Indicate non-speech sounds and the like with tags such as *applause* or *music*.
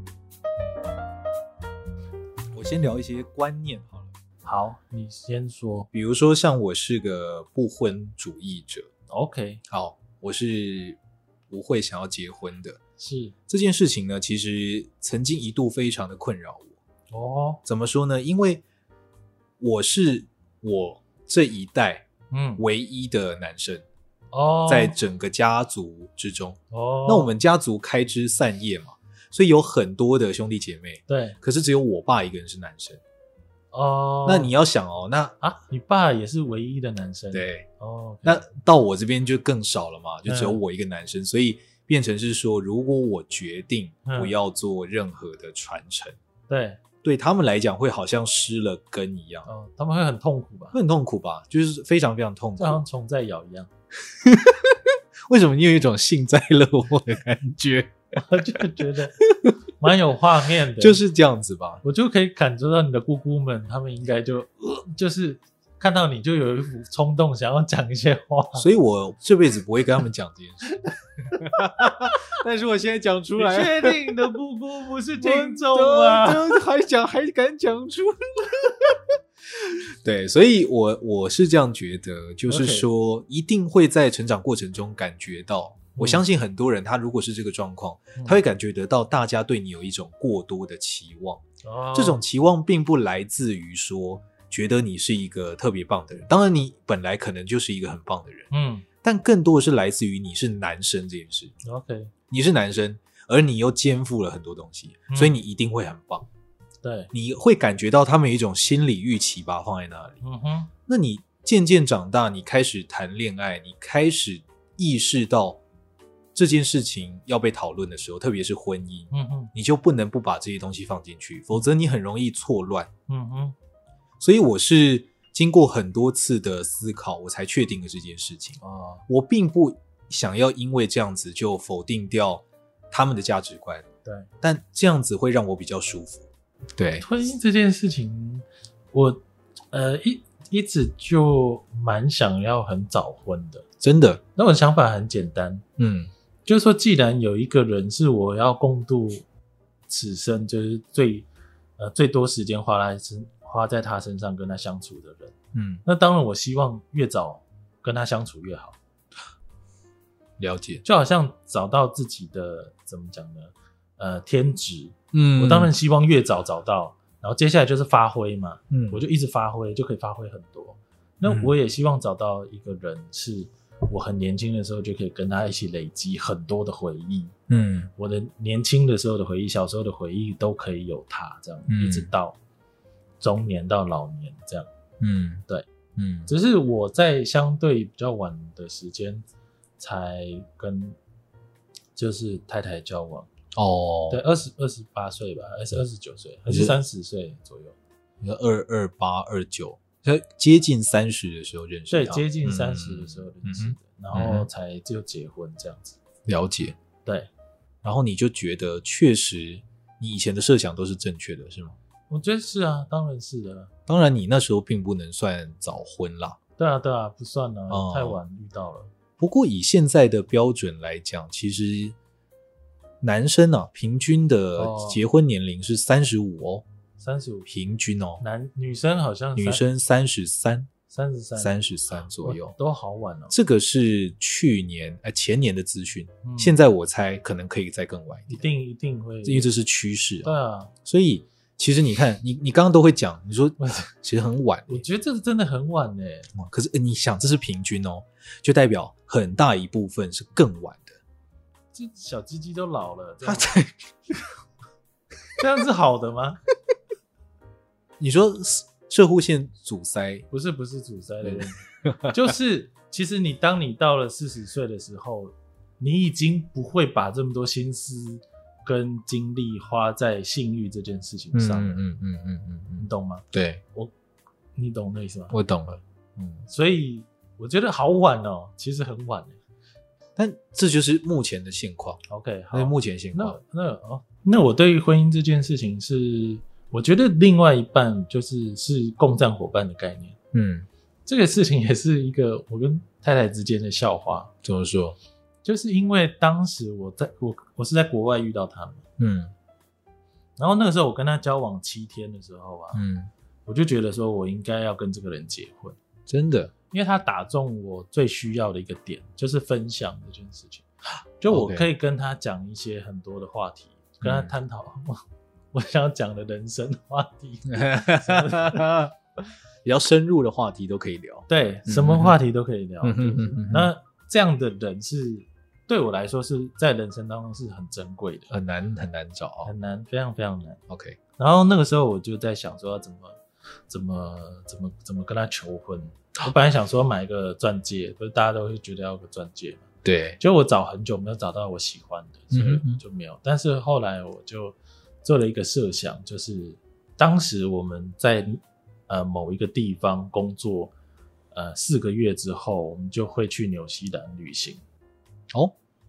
我先聊一些观念好了，好，你先说。比如说像我是个不婚主义者， OK，好，我是不会想要结婚的。是这件事情呢，其实曾经一度非常的困扰我。哦，怎么说呢？因为我是我这一代嗯，唯一的男生，哦，在整个家族之中。哦，那我们家族开枝散叶嘛，所以有很多的兄弟姐妹，对可是只有我爸一个人是男生。哦，那你要想哦，那啊，你爸也是唯一的男生，对，哦，那到我这边就更少了嘛，就只有嗯我一个男生，所以变成是说，如果我决定嗯不要做任何的传承，对对他们来讲会好像失了根一样，哦，他们会很痛苦吧？会很痛苦吧？就是非常非常痛苦就。好像虫在咬一样， *laughs* 为什么你有一种幸灾乐祸的感觉？我就觉得蛮有画面的，就是这样子吧。我就可以感觉到你的姑姑们，他们应该就、 *clears throat* 呃就是看到你就有一股冲动，想要讲一些话。所以我这辈子不会跟他们讲这件 *laughs* 事。 *laughs* 但是我现在讲出你来，确定你的姑姑不是听众我吗？都都还讲还敢讲出来？ *laughs* 对，所以我我是这样觉得，就是说一定会在成长过程中感觉到。我嗯相信很多人，他如果是这个状况，他会感觉得到大家对你有一种过多的期望。哦这种期望并不来自于说觉得你是一个特别棒的人，当然你本来可能就是一个很棒的人，嗯但更多的是来自于你是男生这件事。 ，OK，你是男生，而你又肩负了很多东西，嗯所以你一定会很棒。对，你会感觉到他们有一种心理预期吧，放在那里。嗯哼，那你渐渐长大，你开始谈恋爱，你开始意识到这件事情要被讨论的时候，特别是婚姻，嗯哼，你就不能不把这些东西放进去，否则你很容易错乱。嗯哼，所以我是经过很多次的思考，我才确定了这件事情。哦，我并不想要因为这样子就否定掉他们的价值观，对。但这样子会让我比较舒服。对，婚姻这件事情，我呃一一直就蛮想要很早婚的。真的，那我的想法很简单，嗯就是说，既然有一个人是我要共度此生，就是最呃最多时间花在身花在他身上跟他相处的人，嗯，那当然我希望越早跟他相处越好。了解。就好像找到自己的怎么讲呢？呃，天职，嗯我当然，希望越早找到，然后接下来就是发挥嘛，嗯我就一直发挥，就可以发挥很多。那嗯我也希望找到一个人，是我很年轻的时候就可以跟他一起累积很多的回忆，嗯我的年轻的时候的回忆，小时候的回忆都可以有他这样，嗯一直到中年到老年这样。嗯，对，嗯只是我在相对比较晚的时间才跟就是太太交往，哦，对，，二十二十八岁吧，还是二十九岁，还你是是三十岁左右？二二八二九，所以接近三十的时候认识对，他，接近嗯三十的时候认识嗯的哼，然嗯后哼才就结婚这样子。了解。对，然后你就觉得确实你以前的设想都是正确的，是吗？我觉得是啊，当然是的啦。当然，你那时候并不能算早婚啦。对啊，对啊，不算啊，哦太晚遇到了。不过以现在的标准来讲，其实男生啊，平均的哦结婚年龄是三十五哦，三十五，平均哦，男女生好像女生三十三、三十三三啊十三左右。都好晚哦。这个是去年呃前年的资讯，嗯现在我猜可能可以再更晚一一点，定一定会，因为这是趋势、对啊。啊，所以其实你看，你你刚刚都会讲，你说我其实很晚，我觉得这个真的很晚呢。哇可是呃你想这是平均哦，就代表很大一部分是更晚的。这小鸡鸡都老了，这他样在这样是好的吗？你说射护腺阻塞不是不是阻塞的问题， *laughs* 就是其实你当你到了四十岁的时候，你已经不会把这么多心思跟精力花在性欲这件事情上，嗯嗯嗯嗯你嗯，懂吗？对你懂那意思吗？我懂了。嗯，所以我觉得好晚哦，其实很晚耶。但这就是目前的现况， OK，这好是，目前现那况。那哦，那我对于婚姻这件事情是我觉得另外一半就是是共战伙伴的概念，嗯，这个事情也是一个我跟太太之间的笑话，怎么说？就是因为当时我在我我是在国外遇到他们，嗯然后那个时候我跟他交往七天的时候啊，嗯，我就觉得说我应该要跟这个人结婚，真的，因为他打中我最需要的一个点，就是分享这件事 *laughs* 情。就我 OK 嗯可以跟他讲一些很多的话题，跟他探讨 *laughs* 我我想要讲的人生话题，嗯 *laughs* 比较深入的话题都可以聊。对，嗯什么话题都可以聊。嗯哼嗯就哼嗯是哼那这样的人是对我来说是在人生当中是很珍贵的，很难很难找哦很难，非常非常难。 OK，然后那个时候我就在想说要怎么怎么怎么怎么跟他求婚。我本来想说买个钻戒，不是大家都会觉得要有个钻戒嘛。对，就我找很久没有找到我喜欢的，嗯所以嗯嗯就没有。但是后来我就做了一个设想，就是当时我们在呃某一个地方工作，呃四个月之后，我们就会去纽西兰旅行，哦，